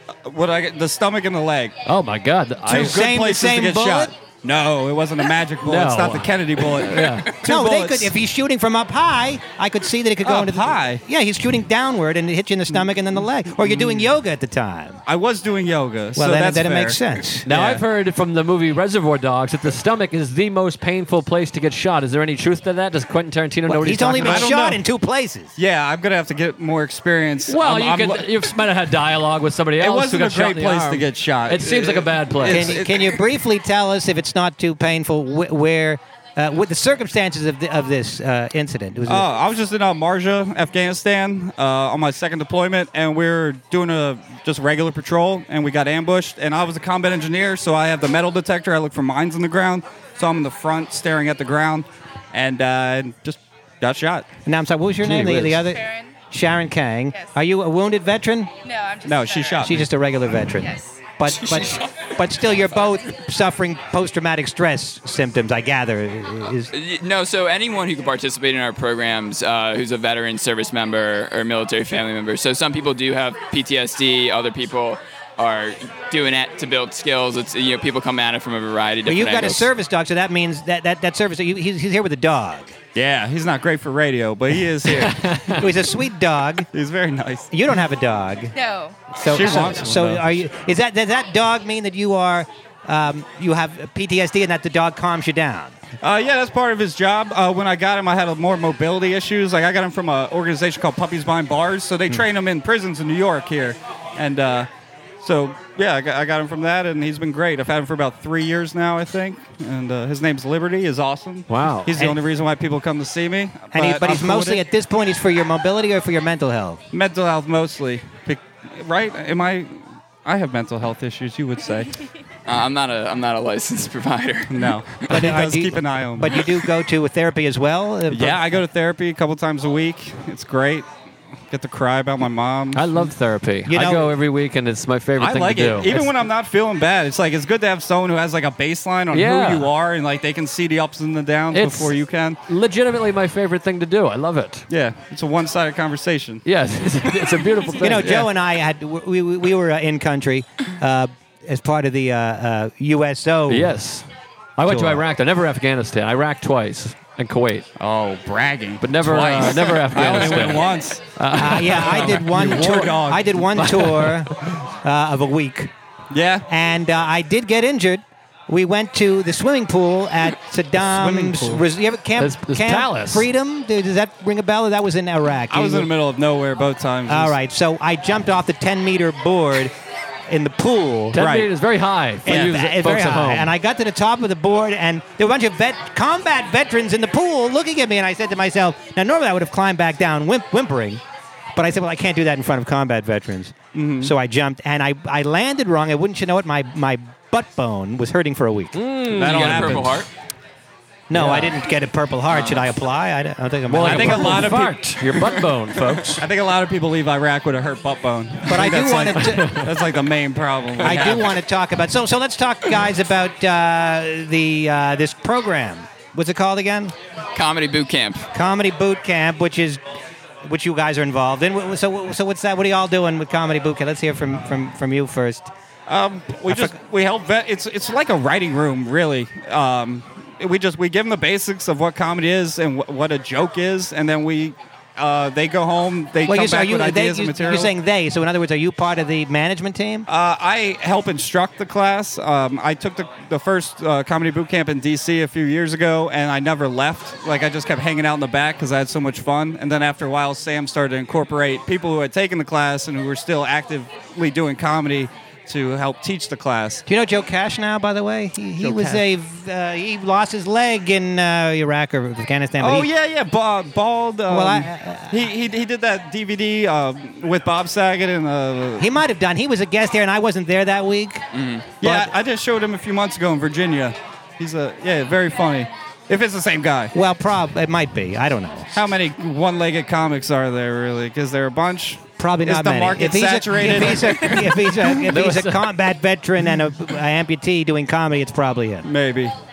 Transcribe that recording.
What I get, the stomach and the leg. Oh my god! I, Two same- good places same to get bullet? shot. No, it wasn't a magic bullet. No. It's not the Kennedy bullet. Two no, they bullets. could. If he's shooting from up high, I could see that it could go Up into the, high? Yeah, he's shooting downward and it hit you in the stomach and then the leg. Or you're doing yoga at the time. I was doing yoga, Well, Hmm. so then, that's then it fair. makes sense. now Yeah. I've heard from the movie Reservoir Dogs that the stomach is the most painful place to get shot. Is there any truth to that? Does Quentin Tarantino know what he's, he's only talking been about- I about? don't shot know. in two places. Yeah, I'm gonna have to get more experience. Well, I'm- you I'm could, lo- you might have had dialogue with somebody else. it who wasn't got a shot in great the place to arm. get shot. It seems like a bad place. It's- Can you, can you briefly tell us if it's not too painful wh- where, uh, with the circumstances of, the, of this uh, incident? Was it- Oh, I was just in uh, Marja, Afghanistan, uh, on my second deployment, and we were doing a just regular patrol, and we got ambushed. And I was a combat engineer, so I have the metal detector. I look for mines in the ground, so I'm in the front staring at the ground, and uh, just got shot. Now I'm sorry. What was your name? The, whiz. the other Sharon. Sharon Kang. Yes. Are you a wounded veteran? No, I'm just. No, she sorry. shot. She's just a regular veteran. Yes. But but but still, you're both suffering post-traumatic stress symptoms. I gather. Is, Y- No, so anyone who can participate in our programs uh, who's a veteran service member or military family member. So some people do have PTSD, other people are doing it to build skills. It's you know people come at it from a variety of but different you've got a angles. service dog, so that means that that, that service. You, he's, he's here with a dog. Yeah, he's not great for radio, but he is here. He's a sweet dog. he's very nice. You don't have a dog. No. So She so, wants one, so though. are you? Is that does that dog mean that you are? Um, you have PTSD and that the dog calms you down. Uh, yeah, that's part of his job. Uh, when I got him, I had a more mobility issues. Like I got him from an organization called Puppies Behind Bars, so Hmm. they train him in prisons in New York here, and uh, so yeah, I got, I got him from that, and he's been great. I've had him for about three years now, I think, and uh, his name's Liberty. is awesome. Wow. he's the And- only reason why people come to see me. And he, but I'm he's cool with mostly it. at this point. He's for your mobility or for your mental health. mental health, mostly. Bec- Right? Am I? I have mental health issues. You would say Uh, I'm not a I'm not a licensed provider. no, but he uh, does do you- keep an eye on. me. But you do go to a therapy as well. Uh, Yeah, I go to therapy a couple times a week. It's great. Get to cry about my mom. I love therapy. You know- I go every week, and it's my favorite I thing like to it. do. Even when I'm not feeling bad, it's like it's good to have someone who has like a baseline on Yeah. who you are and like they can see the ups and the downs It's- before you can. legitimately my favorite thing to do. I love it. Yeah, it's a one-sided conversation. Yes, it's, it's a beautiful thing. You know, Joe and I had we we, we were uh, in country uh, as part of the uh, uh, USO. Yes. I went to Sure. Iraq. though. never Afghanistan. Iraq twice and Kuwait, Oh, bragging! but never uh, Twice. never I only went Afghanistan. once. Uh, yeah, I did one war tour. dog. I did one tour uh, of a week, Yeah. and uh, I did get injured. We went to the swimming pool at Swimming Saddam's pool. res- you ever, Camp, This- this Camp palace. Freedom. Dude, Does that ring a bell? That was in Iraq. I was in the middle of nowhere both times. All right, so I jumped off the ten meter board in the pool. Ten Right. million is very high for Yeah, you ve- folks very at high. home. And I got to the top of the board, and there were a bunch of vet, combat veterans in the pool looking at me, and I said to myself, now normally I would have climbed back down whimp, whimpering, but I said, well, I can't do that in front of combat veterans. Mm-hmm. So I jumped, and I, I landed wrong, and wouldn't you know it, my, my butt bone was hurting for a week. Mm-hmm. that You got all a happened. Purple Heart. No, I didn't get a Purple Heart. Should I apply? I, don't- I don't think I'm well, I like think a purple lot of fart. your butt bone, folks. I think a lot of people leave Iraq with a hurt butt bone. But I do That's wanna like- t- That's like the main problem. we I have. do want to talk about. So, so let's talk, guys, about uh, the uh, this program. What's it called again? Comedy boot camp. Comedy Boot Camp, which is which you guys are involved in. Wh- So, so what's that? What are y'all doing with Comedy Boot Camp? Let's hear from from from you first. Um, we just we help vet. It's it's like a writing room, really. Um, we just we give them the basics of what comedy is and wh- what a joke is, and then we uh, they go home. They come you, so back with they- ideas you, and material. you're saying they. So, in other words, are you part of the management team? uh, I help instruct the class. Um, I took the, the first uh, comedy boot camp in DC a few years ago, and I never left. Like I just kept hanging out in the back because I had so much fun. And then after a while, Sam started to incorporate people who had taken the class and who were still actively doing comedy to help teach the class. Do you know Joe Cash now? By the way, he, he Joe was Cash. a uh, he lost his leg in uh, Iraq or Afghanistan. but Oh he- yeah, yeah, ba- bald. Um, Well, I- he, he he did that DVD uh, with Bob Saget and uh, He might have done. He was a guest there, and I wasn't there that week. Mm. yeah. I just showed him a few months ago in Virginia. He's a yeah, very funny. If it's the same guy. Well, prob it might be. I don't know. How many one-legged comics are there really? Because there are a bunch. Probably Is not the many. market saturated? A, if he's a, if he's a, if he's a combat veteran and a, a amputee doing comedy, it's probably him. Maybe.